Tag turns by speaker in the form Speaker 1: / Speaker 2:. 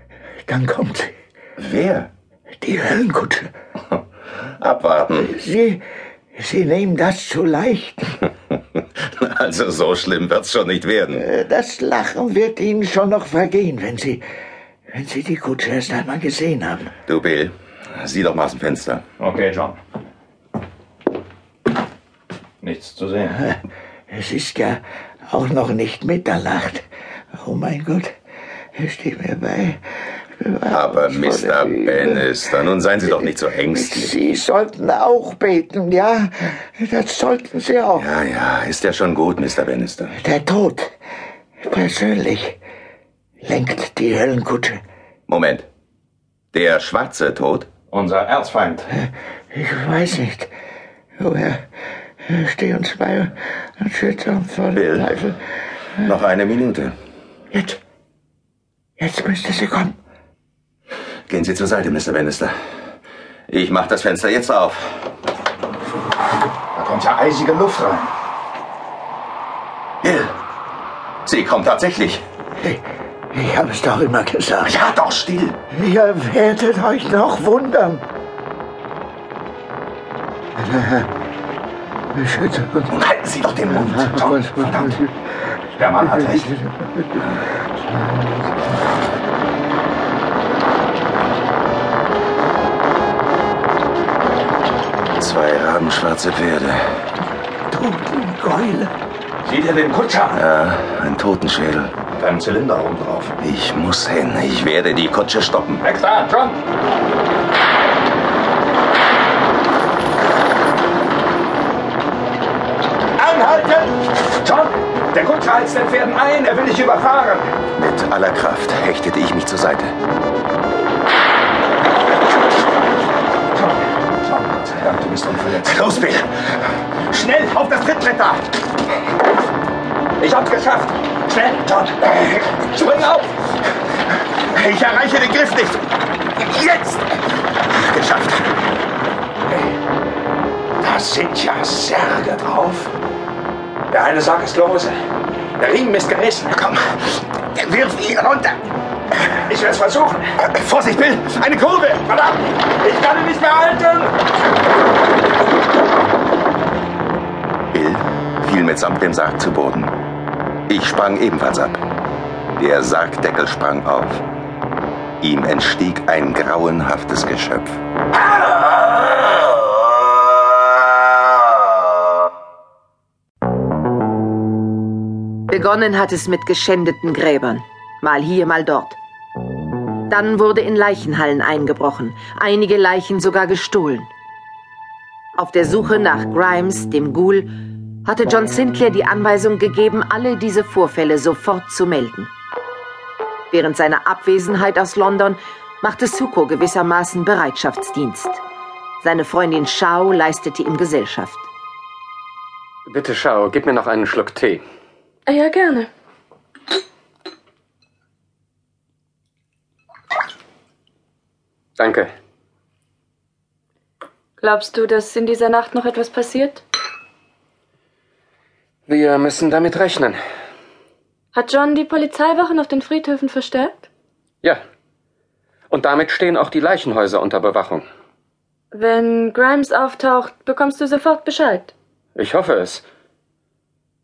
Speaker 1: Dann kommt sie.
Speaker 2: Wer?
Speaker 1: Die Höllenkutsche.
Speaker 2: Abwarten.
Speaker 1: Sie, Sie nehmen das zu leicht.
Speaker 2: Also so schlimm wird's schon nicht werden.
Speaker 1: Das Lachen wird Ihnen schon noch vergehen, wenn Sie, wenn Sie die Kutsche erst einmal gesehen haben.
Speaker 2: Du, Bill, sieh doch mal aus dem Fenster.
Speaker 3: Okay, John. Nichts zu sehen.
Speaker 1: Es ist ja auch noch nicht Mitternacht. Oh mein Gott, steh mir bei. Bewahre
Speaker 2: Aber
Speaker 1: uns vor der
Speaker 2: Mr.
Speaker 1: Liebe.
Speaker 2: Bannister, nun seien Sie doch nicht so ängstlich.
Speaker 1: Sie sollten auch beten, ja? Das sollten Sie auch.
Speaker 2: Ja, ja, ist ja schon gut, Mr. Bannister.
Speaker 1: Der Tod persönlich lenkt die Höllenkutsche.
Speaker 2: Moment. Der schwarze Tod?
Speaker 3: Unser Erzfeind.
Speaker 1: Ich weiß nicht. Oh Herr, steh uns bei und schütze uns vor
Speaker 2: Bill.
Speaker 1: dem Teufel.
Speaker 2: Noch eine Minute.
Speaker 1: Jetzt. Jetzt müsste sie kommen.
Speaker 2: Gehen Sie zur Seite, Mr. Bannister. Ich mach das Fenster jetzt auf.
Speaker 3: Da kommt ja eisige Luft rein.
Speaker 2: Bill, sie kommt tatsächlich.
Speaker 1: Ich, ich habe es doch immer gesagt.
Speaker 2: Ja, doch, still.
Speaker 1: Ihr werdet euch noch wundern. Äh, Herr, beschütze äh, uns.
Speaker 2: Nun halten Sie doch den Mund.
Speaker 1: Aber es wird
Speaker 3: Der Mann hat recht.
Speaker 2: Zwei rabenschwarze Pferde.
Speaker 1: Totengeule.
Speaker 3: Sieh dir den Kutscher an.
Speaker 2: Ja, ein Totenschädel.
Speaker 3: Mit einem Zylinder oben drauf.
Speaker 2: Ich muss hin. Ich werde die Kutsche stoppen.
Speaker 3: Weg da, John! Anhalten! John! Der Kutscher heizt den Pferden ein, er will dich überfahren!
Speaker 2: Mit aller Kraft hechtete ich mich zur Seite.
Speaker 3: John! John, Gott sei Dank, du bist unverletzt.
Speaker 2: Los, Bill!
Speaker 3: Schnell, auf das Trittbrett da! Ich hab's geschafft! Schnell, John! Spring auf!
Speaker 2: Ich erreiche den Griff nicht! Jetzt! Geschafft!
Speaker 3: Da sind ja Särge drauf. Der eine Sarg ist lose. Der Riemen ist gerissen. Komm,
Speaker 2: Wirf ihn runter!
Speaker 3: ich werd's versuchen.
Speaker 2: Vorsicht, Bill! Eine Kurve!
Speaker 3: Verdammt! Ich kann ihn nicht mehr halten!
Speaker 2: Bill fiel mitsamt dem Sarg zu Boden. Ich sprang ebenfalls ab. Der Sargdeckel sprang auf. Ihm entstieg ein grauenhaftes Geschöpf.
Speaker 4: Begonnen hat es mit geschändeten Gräbern. Mal hier, mal dort. Dann wurde in Leichenhallen eingebrochen, einige Leichen sogar gestohlen. Auf der Suche nach Grimes, dem Ghoul, hatte John Sinclair die Anweisung gegeben, alle diese Vorfälle sofort zu melden. Während seiner Abwesenheit aus London machte Suko gewissermaßen Bereitschaftsdienst. Seine Freundin Shao leistete ihm Gesellschaft.
Speaker 5: Bitte schau, gib mir noch einen Schluck Tee.
Speaker 6: Ah, Ja, gerne.
Speaker 5: Danke.
Speaker 6: Glaubst du, dass in dieser Nacht noch etwas passiert?
Speaker 5: Wir müssen damit rechnen.
Speaker 6: Hat John die Polizeiwachen auf den Friedhöfen verstärkt?
Speaker 5: Ja. Und damit stehen auch die Leichenhäuser unter Bewachung.
Speaker 6: Wenn Grimes auftaucht, bekommst du sofort Bescheid.
Speaker 5: Ich hoffe es.